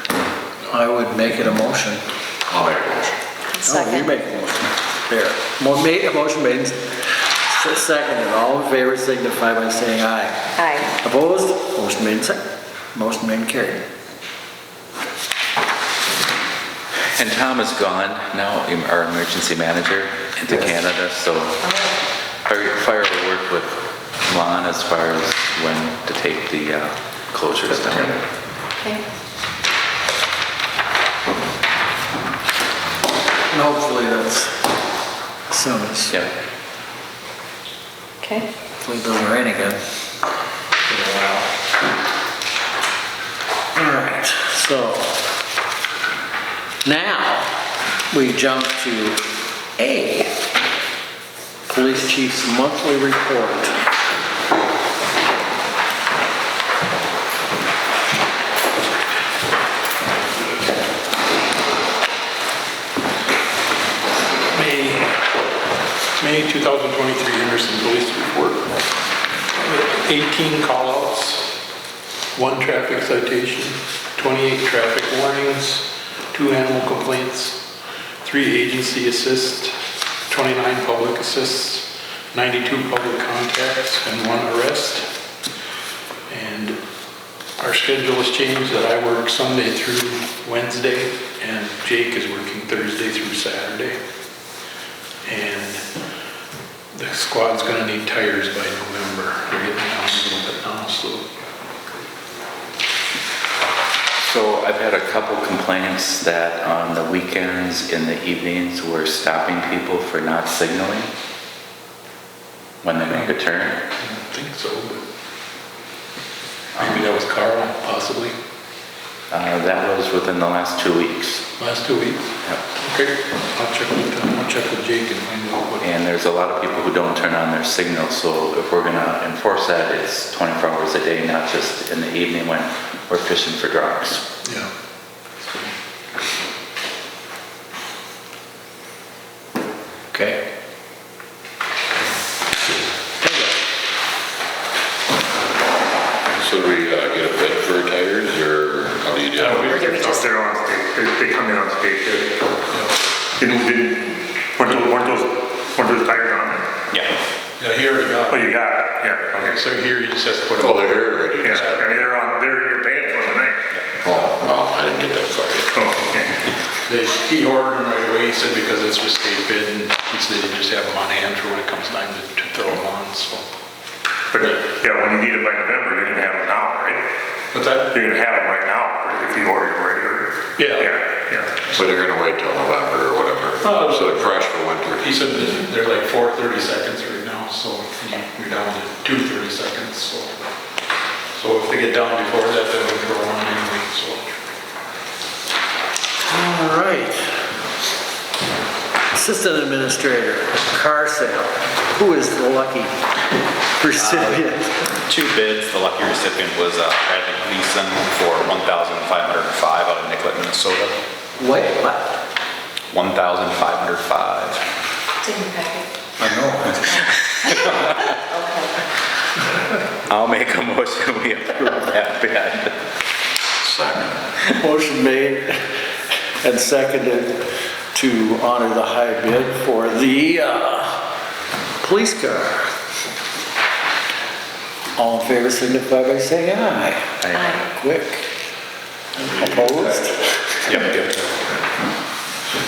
I would make it a motion. I'll make a motion. No, you Second. make a motion. There. Mo- ma- a motion made, s- seconded. All in favor signify by saying aye. Aye. Opposed? Motion made, sec- motion made and carried. And Tom is gone now, em- our emergency manager into Yes. Canada, so our fire will work with Lon as far as when to take the uh, closures down. Okay. And hopefully that's soon as, Yeah. Okay. hopefully it doesn't rain again. For a while. All right, so now we jump to A, Police Chief's Monthly Report. May, May 2023 Henderson Police Report. 18 callouts, one traffic citation, 28 traffic warnings, two animal complaints, three agency assists, 29 public assists, 92 public contacts, and one arrest. And our schedule has changed that I work Sunday through Wednesday, and Jake is working Thursday through Saturday. And the squad's gonna need tires by November. They're getting down a little bit now, so So I've had a couple complaints that on the weekends, in the evenings, we're stopping people for not signaling when they make a turn. I don't think so, but maybe that was Carl, possibly, Uh, That was within the last two weeks. last two weeks. Yep. Okay, I'll check with, I'll check with Jake and find out what. And there's a lot of people who don't turn on their signal, so if we're gonna enforce that, it's 24 hours a day, not just in the evening when we're fishing for drugs. Yeah. Okay. So do we uh, get a bid for tires, or how do you do Yeah, it? we Or do we picked up just- there on state, they, they come in on state too. Didn't, didn't, weren't those, weren't those, weren't those tires on there? Yeah. Yeah, here we Oh, go. you got it, yeah, okay. So here you just have to put Oh, all they're here already? Yeah, I mean, they're on, they're, you're paying for them tonight. Oh, oh, I didn't get that far yet. Oh, okay. They, he ordered them right away, he said, because it's just a bid, and he said they just have them on hand for when it comes time to to throw them on, so. But, yeah, when you need it by November, you're gonna have them now, right? But that, You're gonna have them right now, if you order them right or. Yeah. Yeah, yeah. So they're gonna wait till November or Oh. whatever, so they're fresh for winter. he said that they're like four thirty seconds right now, so you're down to two thirty seconds, so. So if they get down before that, then we throw them on anyway, so. All right. Assistant Administrator, car sale. Who is the lucky recipient? two bids. The lucky recipient was uh, Bradley Gleason for 1,505 out of Nicollet, Minnesota. What? What? 1,505. Didn't pack it. I know. Okay. I'll make a motion, we approve that bid. Motion made and seconded to honor the high bid for the uh, police car. All in favor signify by saying aye. I- Quick. Opposed? Yep.